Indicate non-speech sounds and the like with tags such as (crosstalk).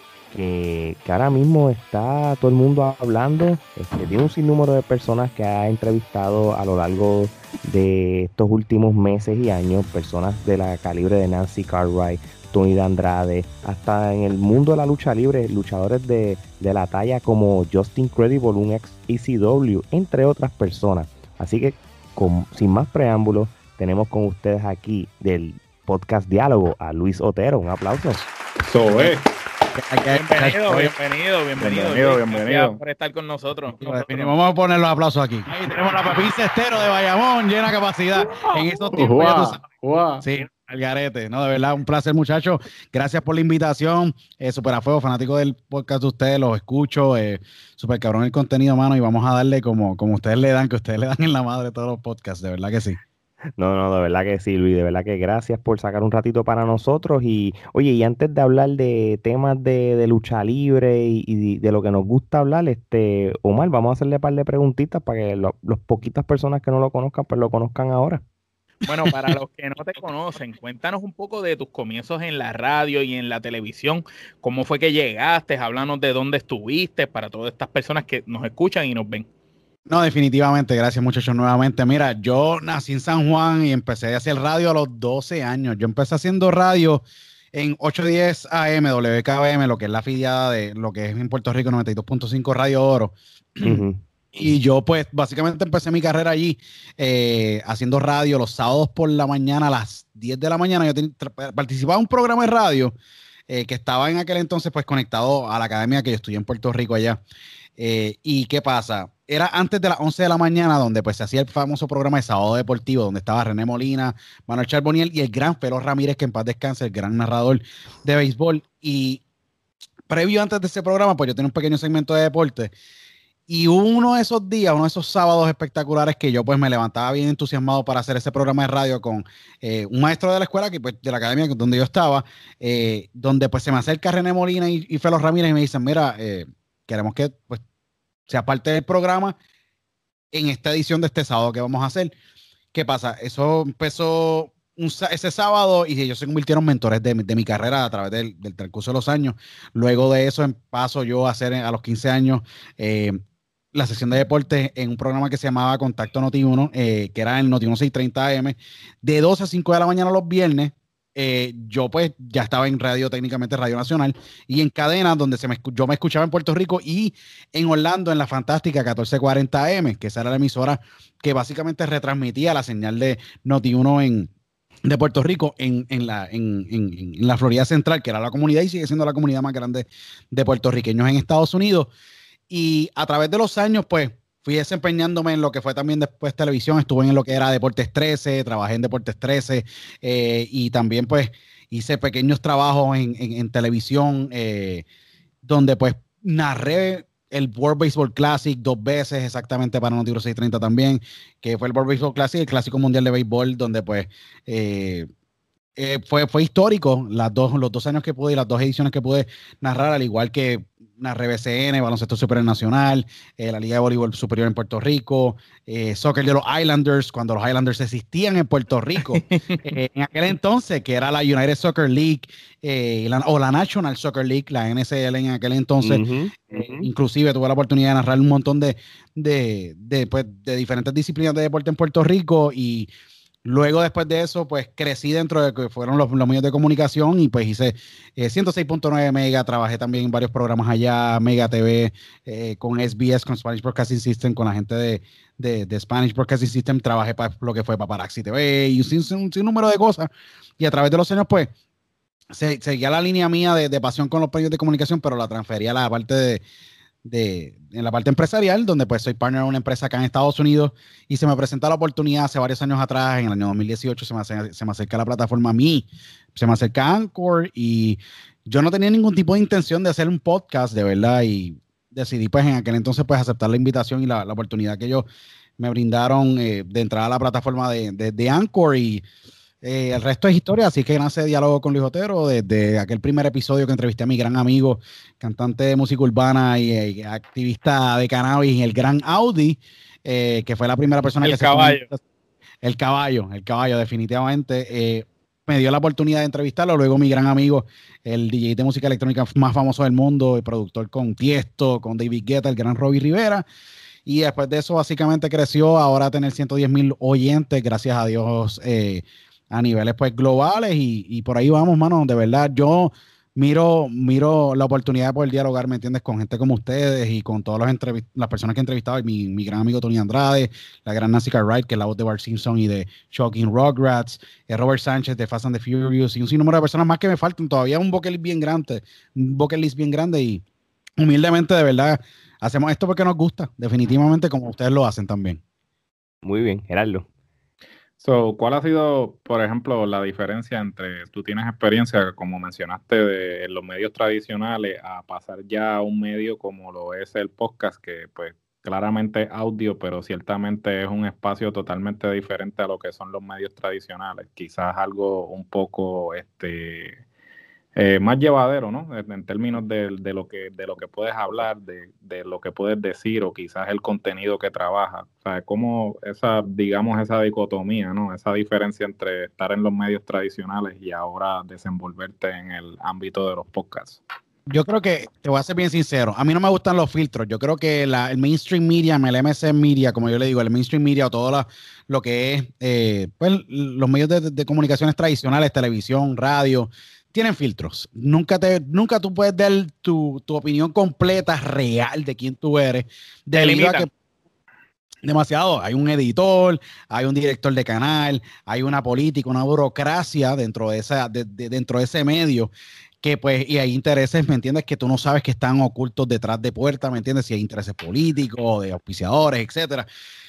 que, ahora mismo está todo el mundo hablando. Este, tiene un sinnúmero de personas que ha entrevistado a lo largo de estos últimos meses y años, personas de la calibre de Nancy Cartwright, Tony de Andrade, hasta en el mundo de la lucha libre, luchadores de, la talla como Justin Credible, un ex ECW, entre otras personas. Así que sin más preámbulos, tenemos con ustedes aquí del podcast Diálogo a Luis Otero. Un aplauso. So, eh. Bienvenido, bienvenido, bienvenido. Bienvenido, Gracias por estar con nosotros. Vamos a poner los aplausos aquí. Ahí tenemos la Pepín Cestero de Bayamón, llena capacidad. En esos tiempos, Sí, Algarete, no, de verdad, un placer, muchachos. Gracias por la invitación. Eh, super a fuego, fanático del podcast de ustedes, los escucho. Eh, super cabrón el contenido, mano, y vamos a darle como, como ustedes le dan, que ustedes le dan en la madre todos los podcasts, de verdad que sí. No, no, de verdad que sí, Luis, de verdad que gracias por sacar un ratito para nosotros. Y oye, y antes de hablar de temas de, lucha libre y, de lo que nos gusta hablar, este, Omar, vamos a hacerle un par de preguntitas para que las poquitas personas que no lo conozcan, pues lo conozcan ahora. Bueno, para los que no te conocen, cuéntanos un poco de tus comienzos en la radio y en la televisión. ¿Cómo fue que llegaste? Háblanos de dónde estuviste para todas estas personas que nos escuchan y nos ven. No, definitivamente, gracias muchachos nuevamente. Mira, yo nací en San Juan y empecé a hacer radio a los 12 años. Yo empecé haciendo radio en 810 AM, WKBM, lo que es la afiliada de lo que es en Puerto Rico 92.5 Radio Oro. Y yo pues básicamente empecé mi carrera allí eh, haciendo radio los sábados por la mañana a las 10 de la mañana. Yo participaba en un programa de radio eh, que estaba en aquel entonces pues conectado a la academia que yo estudié en Puerto Rico allá. Eh, ¿Y qué pasa? Era antes de las 11 de la mañana donde pues se hacía el famoso programa de Sábado Deportivo, donde estaba René Molina, Manuel Charboniel y el gran Felo Ramírez, que en paz descanse, el gran narrador de béisbol. Y previo antes de ese programa, pues yo tenía un pequeño segmento de deporte. Y uno de esos días, uno de esos sábados espectaculares que yo pues me levantaba bien entusiasmado para hacer ese programa de radio con eh, un maestro de la escuela, que, pues, de la academia donde yo estaba, eh, donde pues se me acerca René Molina y, y Felo Ramírez y me dicen, mira, eh, queremos que pues, sea parte del programa en esta edición de este sábado que vamos a hacer. ¿Qué pasa? Eso empezó ese sábado y ellos se convirtieron mentores de, mi carrera a través del, del, transcurso de los años. Luego de eso paso yo a hacer a los 15 años eh, la sesión de deportes en un programa que se llamaba Contacto Noti 1, eh, que era el Noti 1 630 AM, de 2 a 5 de la mañana los viernes eh, yo pues ya estaba en radio, técnicamente Radio Nacional, y en cadena donde se me, yo me escuchaba en Puerto Rico y en Orlando en la fantástica 1440M, que esa era la emisora que básicamente retransmitía la señal de Noti1 en, de Puerto Rico en, la, en, en, la Florida Central, que era la comunidad y sigue siendo la comunidad más grande de puertorriqueños en Estados Unidos. Y a través de los años, pues fui desempeñándome en lo que fue también después televisión, estuve en lo que era Deportes 13, trabajé en Deportes 13 eh, y también pues hice pequeños trabajos en, televisión eh, donde pues narré el World Baseball Classic dos veces exactamente para Noticiero 630 también, que fue el World Baseball Classic, el Clásico Mundial de Béisbol, donde pues eh, fue, fue histórico las dos, los dos años que pude y las dos ediciones que pude narrar, al igual que una RBCN, Baloncesto Superior Nacional, eh, la Liga de Voleibol Superior en Puerto Rico, eh, Soccer de los Islanders, cuando los Islanders existían en Puerto Rico, (laughs) eh, en aquel entonces, que era la United Soccer League o la National Soccer League, la NCL en aquel entonces. Inclusive tuve la oportunidad de narrar un montón de, de, de, pues, de diferentes disciplinas de deporte en Puerto Rico y Luego, después de eso, pues crecí dentro de que fueron los, medios de comunicación y pues hice 106.9 eh, Mega, trabajé también en varios programas allá, Mega TV, eh, con SBS, con Spanish Broadcasting System, con la gente de, de, Spanish Broadcasting System, trabajé para lo que fue Paparazzi TV y un, número de cosas. Y a través de los años, pues, seguía la línea mía de, de pasión con los medios de comunicación, pero la transfería a la parte de de, en la parte empresarial, donde pues soy partner de una empresa acá en Estados Unidos y se me presenta la oportunidad hace varios años atrás, en el año 2018, se me, se me acerca la plataforma a mí, se me acerca Anchor y yo no tenía ningún tipo de intención de hacer un podcast, de verdad, y decidí pues en aquel entonces pues aceptar la invitación y la, oportunidad que ellos me brindaron eh, de entrar a la plataforma de, de, Anchor y el resto es historia, así que nace Diálogo con Luis Otero desde aquel primer episodio que entrevisté a mi gran amigo, cantante de música urbana y, activista de cannabis, el gran Audi, que fue la primera persona el que caballo. se... El caballo, el caballo, definitivamente me dio la oportunidad de entrevistarlo. Luego mi gran amigo, el DJ de música electrónica más famoso del mundo, el productor con Tiesto, con David Guetta, el gran Robbie Rivera. Y después de eso, básicamente creció ahora a tener 110 mil oyentes, gracias a Dios, eh, a niveles pues globales. Y, y, por ahí vamos, mano. De verdad, yo miro, miro la oportunidad de poder dialogar, ¿me entiendes? Con gente como ustedes y con todas las, personas que he entrevistado, mi, mi gran amigo Tony Andrade, la gran Nancy Cartwright, que es la voz de Bart Simpson y de Shocking Rugrats, eh, Robert Sánchez de Fast and the Furious y un sinnúmero de personas más que me faltan. Todavía un bucket list bien grande, un bucket list bien grande y humildemente, de verdad, hacemos esto porque nos gusta, definitivamente como ustedes lo hacen también. Muy bien, Gerardo. So, ¿Cuál ha sido, por ejemplo, la diferencia entre tú tienes experiencia, como mencionaste, de los medios tradicionales a pasar ya a un medio como lo es el podcast, que pues claramente audio, pero ciertamente es un espacio totalmente diferente a lo que son los medios tradicionales. Quizás algo un poco este eh, más llevadero, ¿no? En, términos de, lo que, de lo que puedes hablar, de, lo que puedes decir o quizás el contenido que trabajas. O sea, como esa, digamos, esa dicotomía, ¿no? Esa diferencia entre estar en los medios tradicionales y ahora desenvolverte en el ámbito de los podcasts. Yo creo que, te voy a ser bien sincero, a mí no me gustan los filtros. Yo creo que la, el mainstream media, el MC media, como yo le digo, el mainstream media o todo lo que es eh, pues, los medios de, de comunicaciones tradicionales, televisión, radio, tienen filtros. Nunca, te, nunca tú puedes dar tu, opinión completa, real de quién tú eres. Debido a que demasiado. Hay un editor, hay un director de canal, hay una política, una burocracia dentro de, esa, dentro de ese medio que pues, y hay intereses, ¿me entiendes? Que tú no sabes que están ocultos detrás de puertas, ¿me entiendes? Si hay intereses políticos, de auspiciadores, etcétera.